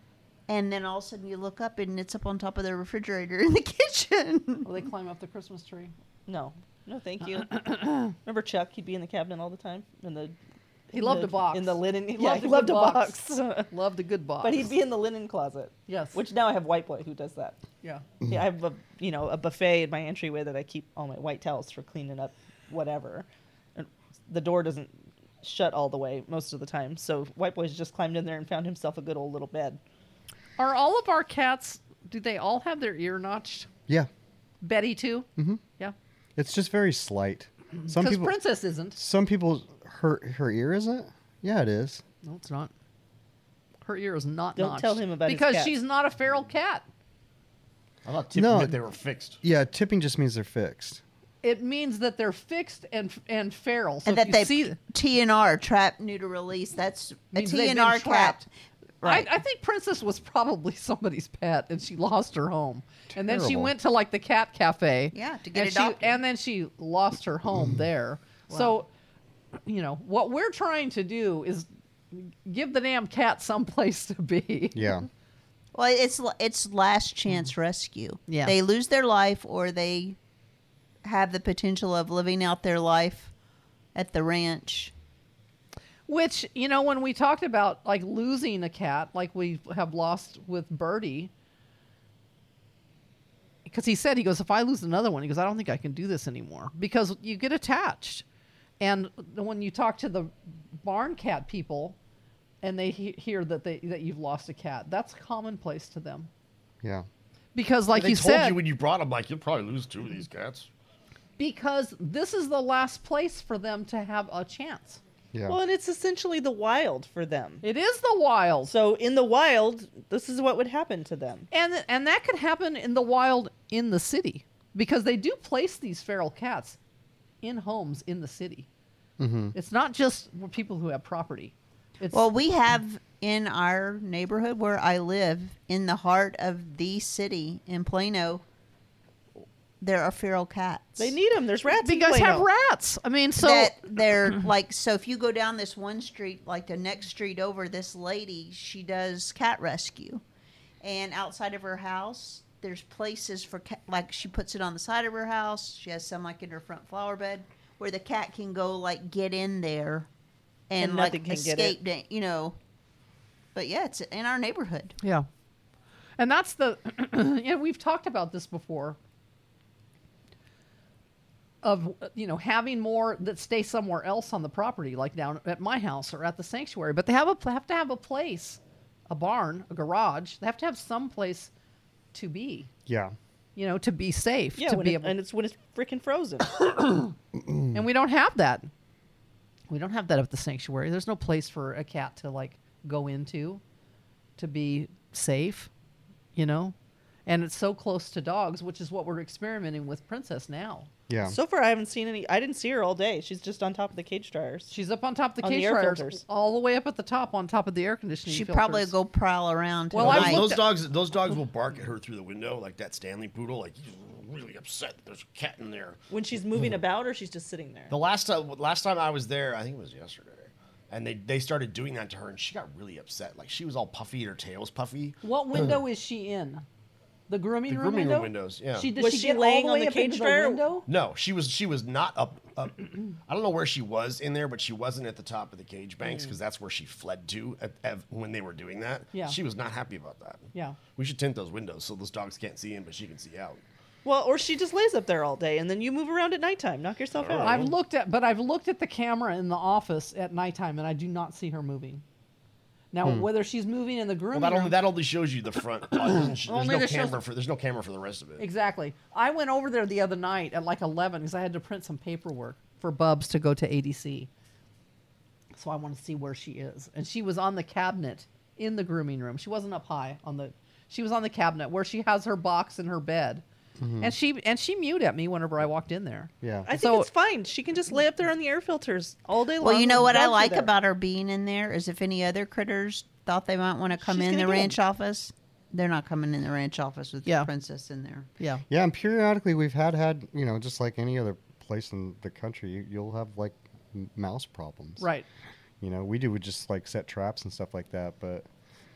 And then all of a sudden you look up and it's up on top of the refrigerator in the kitchen. Or they climb up the Christmas tree. No, no, thank you. Remember Chuck? He'd be in the cabinet all the time. In the He in loved the- a box. in the linen. He Yeah, loved, he loved a good box. loved a good box. but he'd be in the linen closet. Yes. Which now I have white boy who does that. yeah. Yeah, I have a you know a buffet in my entryway that I keep all my white towels for cleaning up whatever. And the door doesn't shut all the way most of the time, so white boy's just climbed in there and found himself a good old little bed. Are all of our cats? Do they all have their ear notched? Yeah. Betty too. Mm-hmm. Yeah. It's just very slight. Some Because people Princess isn't. some people her her ear isn't? Yeah, it is. No, it's not. Her ear is not Don't notched. tell him about his because cat. she's not a feral cat. I thought Tip No. that they were fixed. Yeah, tipping just means they're fixed. It means that they're fixed and and feral. So and if that you they see, TNR trap neuter release. That's a Means they've been TNR cat. trapped. Right. I, I think Princess was probably somebody's pet, and she lost her home. And then she Terrible. went to like the cat cafe. Yeah, to get Mm. and adopted. She, and then she lost her home there. So, you know, what we're trying to do is give the damn cat some place to be. Yeah. well, it's l- it's last chance rescue. Mm-hmm. Yeah. They lose their life or they have the potential of living out their life at the ranch. Which, you know, when we talked about like losing a cat, like we have lost with Birdie, because he said he goes if i lose another one he goes i don't think i can do this anymore because you get attached and when you talk to the barn cat people and they he- hear that they that you've lost a cat that's commonplace to them Yeah. because like they you told said you when you brought them, like you'll probably lose two of these cats. because this is the last place for them to have a chance Yeah. Well, and it's essentially the wild for them. it is the wild So in the wild, this is what would happen to them. and and that could happen in the wild in the city because they do place these feral cats in homes in the city Mm-hmm. it's not just people who have property it's Well, we have in our neighborhood where I live, in the heart of the city in Plano, there are feral cats. They need them. There's rats. in because have Plano. rats i mean so that they're like so if you go down this one street like the next street over this lady she does cat rescue and outside of her house there's places for cat like she puts it on the side of her house she has some like in her front flower bed where the cat can go like get in there and, And like nothing can get it. escape da- you know but yeah it's in our neighborhood Yeah. And that's the yeah, we've talked about this before. Of you know, having more that stay somewhere else on the property, like down at my house or at the sanctuary, but they have a have to have a place, a barn, a garage. They have to have some place to be, yeah. you know, to be safe, Yeah, to when be it- able, and it's when it's freaking frozen. and we don't have that. We don't have that at the sanctuary. There's no place for a cat to like go into to be safe, you know? And it's so close to dogs, which is what we're experimenting with Princess now. Yeah. so far, I haven't seen any. I didn't see her all day. She's just on top of the cage dryers. She's up on top of the On the cage air dryers, filters. all the way up at the top on top of the air conditioning. she filters. probably go prowl around Well, Those, Oh, I tonight. those looked- dogs, those dogs will bark at her through the window, like that Stanley poodle. Like he's really upset that there's a cat in there. When she's Mm. moving about, or she's just sitting there. The last time, last time I was there, I think it was yesterday, and they they started doing that to her, and she got really upset. Like she was all puffy, her tail's puffy. What window is she in? The grooming The room grooming window? room windows, yeah. She, did Was she, she get laying all on the way the up cage into dryer? the window? No, she was she was not up. up I don't know where she was in there, but she wasn't at the top of the cage banks because that's where she fled to at, at- when they were doing that. Mm. Yeah. she was not happy about that. Yeah. we should tint those windows so those dogs can't see in, but she can see out. Well, or she just lays up there all day, and then you move around at nighttime. Knock yourself Oh. out. Oh. I've looked at, but I've looked at the camera in the office at nighttime, and I do not see her moving. Now, Hmm. whether she's moving in the grooming Well, that only room- that only shows you the front. uh, doesn't sh- there's Only no that shows- camera for there's no camera for the rest of it. exactly. I went over there the other night at like eleven because I had to print some paperwork for Bubs to go to ADC. So I want to see where she is, and she was on the cabinet in the grooming room. She wasn't up high on the. She was on the cabinet where she has her box in her bed, and she and she mewed at me whenever I walked in there. Mm-hmm. Yeah. I think So- it's fine. She can just lay up there on the air filters all day long. Well, you know The what I dogs are like there. about her being in there is if any other critters thought they might want to come She's in gonna get the 'em. ranch office, they're not coming in the ranch office with Yeah. the princess in there. Yeah. Yeah, and periodically we've had had you know just like any other place in the country, you, you'll have like m- mouse problems. Right. You know, we do would just like set traps and stuff like that, but